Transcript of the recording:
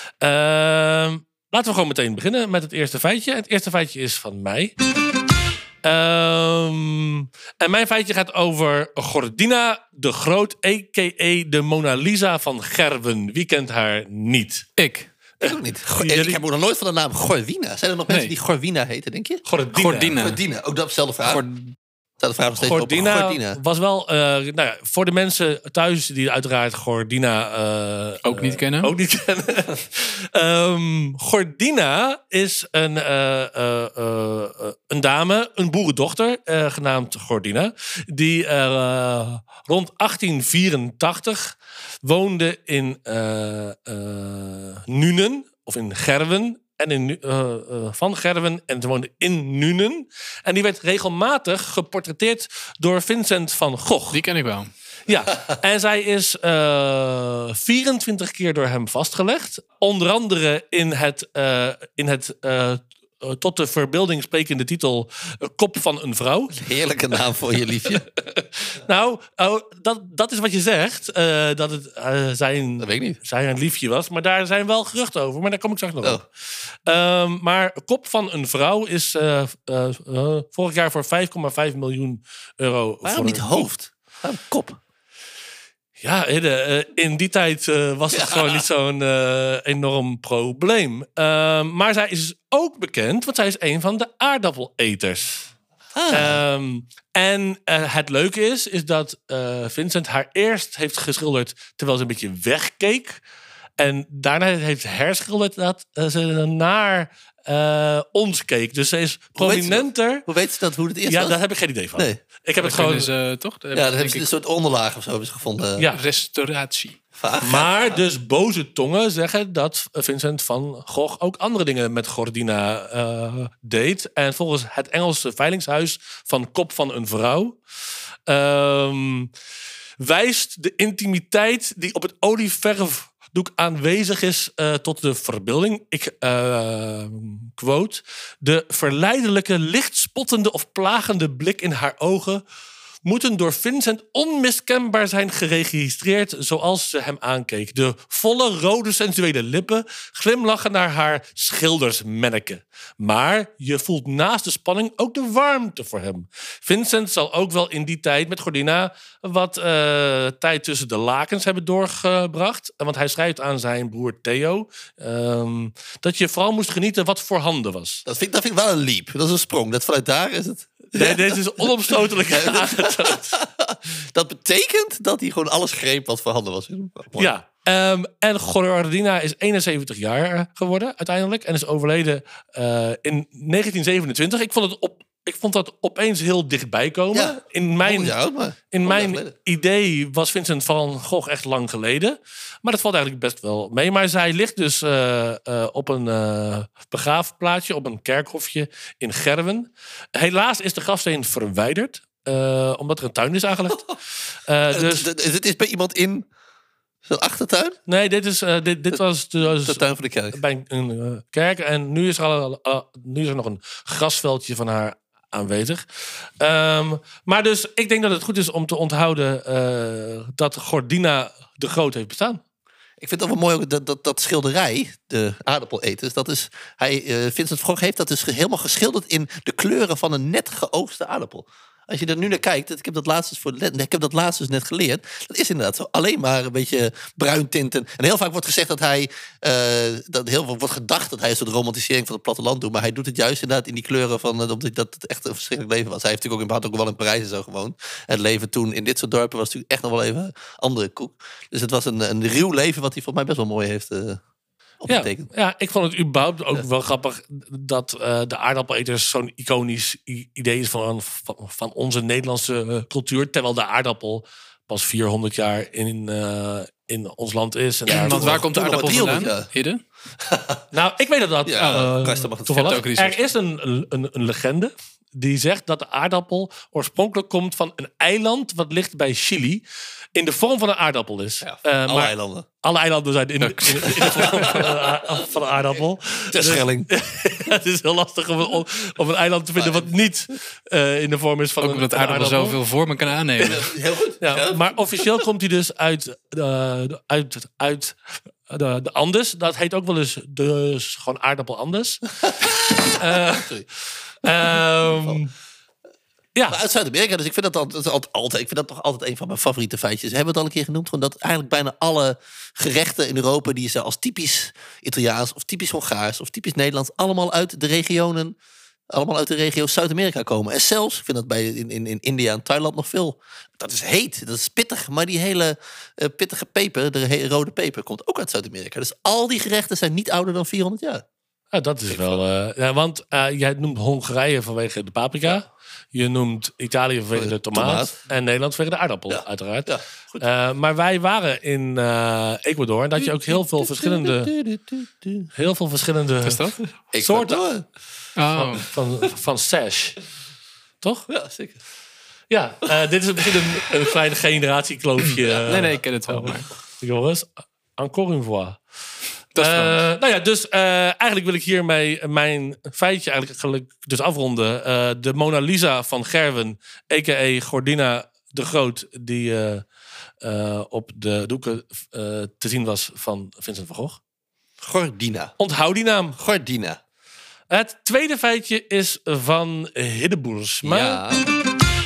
Ehm, laten we gewoon meteen beginnen met het eerste feitje. Het eerste feitje is van mij. Ehm, en mijn feitje gaat over Gordina de Groot, a.k.a. de Mona Lisa van Gerwen. Wie kent haar niet? Ik. Ik ook niet. Go- Jullie- Ik heb nog nooit van de naam Gorwina. Zijn er nog mensen Nee. die Gorwina heten, denk je? Gordina. Gordina. Gordina. Ook datzelfde vraag. Gord- Staat de vraag nog steeds. Gordina, Gordina. was wel, eh, nou ja, voor de mensen thuis die uiteraard Gordina eh, Ook niet eh, kennen. Ook niet kennen. Ehm, Gordina is een, eh, eh, eh, eh, een dame, een boerendochter, eh, genaamd Gordina, die rond 1884 woonde in eh, eh, Nuenen, of in Gerwen. En in, eh, eh, van Gerwen en ze woonde in Nuenen. En die werd regelmatig geportretteerd door Vincent van Gogh. Die ken ik wel. Ja, en zij is eh 24 keer door hem vastgelegd. Onder andere in het, eh, in het eh, eh, tot de verbeelding sprekende titel eh, Kop van een vrouw. Heerlijke naam voor je liefje. Nou, oh, dat, dat is wat je zegt. eh, dat het eh, zijn, Dat weet ik niet. zijn een liefje was. Maar daar zijn wel geruchten over. Maar daar kom ik straks nog Oh. op. Ehm, maar Kop van een vrouw is eh, eh, eh, vorig jaar voor 5,5 miljoen euro. Waarom voor niet hoofd? Waarom kop? Ja, eh, in die tijd eh, was het gewoon niet zo'n eh, enorm probleem. Ehm, maar zij is ook bekend, want zij is een van de aardappeleters. Ah. Ehm, en het leuke is, is dat Vincent haar eerst heeft geschilderd terwijl ze een beetje wegkeek. En daarna heeft herschilderd dat ze naar eh, ons keek. Dus ze is Hoe weet ze dat? prominenter. Hoe weet ze dat, hoe het eerst Ja, was? daar heb ik geen idee van. Nee. Ik heb het gewoon. ze, toch? Dat Ja, dan hebben ze ik. een soort onderlaag of zo hebben ze gevonden. Ja. Restauratie. Vaag. Maar dus boze tongen zeggen dat Vincent van Gogh ook andere dingen met Gordina eh, deed. En volgens het Engelse veilingshuis van Kop van een Vrouw ehm, wijst de intimiteit die op het olieverfdoek aanwezig is eh, tot de verbeelding. Ik eh, quote: De verleidelijke, lichtspottende of plagende blik in haar ogen moeten door Vincent onmiskenbaar zijn geregistreerd zoals ze hem aankeek. De volle, rode, sensuele lippen glimlachen naar haar schildersmenneke. Maar je voelt naast de spanning ook de warmte voor hem. Vincent zal ook wel in die tijd met Gordina wat eh, tijd tussen de lakens hebben doorgebracht. Want hij schrijft aan zijn broer Theo ehm, dat je vooral moest genieten wat voorhanden was. Dat, vind, dat ik wel een leap. Dat is een sprong. Dat vanuit daar is het. Nee, deze is onomstotelijk dat- aangetoond. Dat betekent dat hij gewoon alles greep wat voorhanden was. Ja. Ehm, en Gordina is 71 jaar geworden uiteindelijk. En is overleden eh, in 1927. Ik vond, het op, ik vond dat opeens heel dichtbij komen. Ja. In mijn, in mijn idee was Vincent van Gogh echt lang geleden. Maar dat valt eigenlijk best wel mee. Maar zij ligt dus eh, eh, op een eh begraafplaatsje, op een kerkhofje in Gerwen. Helaas is de grafsteen verwijderd. omdat er een tuin is aangelegd. Dus Dit is bij iemand in zijn achtertuin? Nee, dit, is, dit, dit was dus De tuin van de kerk. bij een, kerk. En nu is, er al, al- nu is er nog een grasveldje van haar aanwezig. Ehm, maar dus ik denk dat het goed is om te onthouden eh, dat Gordina de Groot heeft bestaan. Ik vind het wel mooi dat, dat, dat schilderij, de aardappeleters, dat is, hij, eh Vincent Gogh heeft dat dus helemaal geschilderd in de kleuren van een net geoogste aardappel. Als je er nu naar kijkt, ik heb dat laatst voor ik heb dat laatst net geleerd. Dat is inderdaad zo alleen maar een beetje bruin tinten. En heel vaak wordt gezegd dat hij, eh, dat heel veel wordt gedacht dat hij een soort romantisering van het platteland doet. Maar hij doet het juist inderdaad in die kleuren van, eh, dat het echt een verschrikkelijk leven was. Hij heeft natuurlijk ook in had ook wel in Parijs en zo gewoond. Het leven toen in dit soort dorpen was natuurlijk echt nog wel even andere koek. Dus het was een, een ruw leven wat hij volgens mij best wel mooi heeft eh Ja, ja, ik vond het überhaupt ook wel grappig dat eh, de aardappeleters zo'n iconisch idee is van, van, van onze Nederlandse eh, cultuur. Terwijl de aardappel pas 400 jaar in, eh, in ons land is. En daar- Want waar komt de aardappel vandaan? 300 Hidde? Nou, ik weet dat dat. Ja, eh, Karsten mag het toevallig. vertellen. Er is een, een, een legende die zegt dat de aardappel oorspronkelijk komt van een eiland wat ligt bij Chili. In de vorm van een aardappel is. Ja, Eh, alle maar eilanden. alle eilanden zijn in, in, in de vorm van een, a- van een aardappel. Terschelling. het is heel lastig om een, om een eiland te vinden wat niet eh, in de vorm is van Ook een, omdat een aardappel zoveel vormen kan aannemen. Heel goed. Ja, maar officieel komt hij dus uit, eh, uit, uit de, de Andes. Dat heet ook wel eens dus gewoon aardappel Andes. Eh, ehm, ja, Maar uit Zuid-Amerika, dus ik vind dat, altijd, dat is altijd, ik vind dat toch altijd een van mijn favoriete feitjes. We hebben het al een keer genoemd, gewoon dat eigenlijk bijna alle gerechten in Europa die je als typisch Italiaans of typisch Hongaars of typisch Nederlands, allemaal uit de regionen, allemaal uit de regio Zuid-Amerika komen. En zelfs, ik vind dat bij in, in, in India en Thailand nog veel. Dat is heet, dat is pittig, maar die hele eh, pittige peper, de he- rode peper, komt ook uit Zuid-Amerika. Dus al die gerechten zijn niet ouder dan 400 jaar. ja, dat is wel. eh, ja, want eh, jij noemt Hongarije vanwege de paprika. Je noemt Italië vanwege de tomaat. Tomaat. En Nederland vanwege de aardappel, Ja. uiteraard. Ja, goed. Eh, maar wij waren in eh, Ecuador. En dat je ook heel veel verschillende, heel veel verschillende Is dat? soorten Oh. van, van sash. Toch? Ja, zeker. Ja, eh, dit is misschien een, een klein generatiekloofje. eh, Nee, nee, ik ken het wel. Maar. Jongens, encore une fois. Dat is Eh, nou ja, dus eh, eigenlijk wil ik hiermee mijn feitje eigenlijk dus afronden. Eh, de Mona Lisa van Gerwen, a.k.a. Gordina de Groot, die eh, eh, op de doeken eh, te zien was van Vincent van Gogh. Gordina. Onthoud die naam. Gordina. Het tweede feitje is van Hiddeboers. Ja.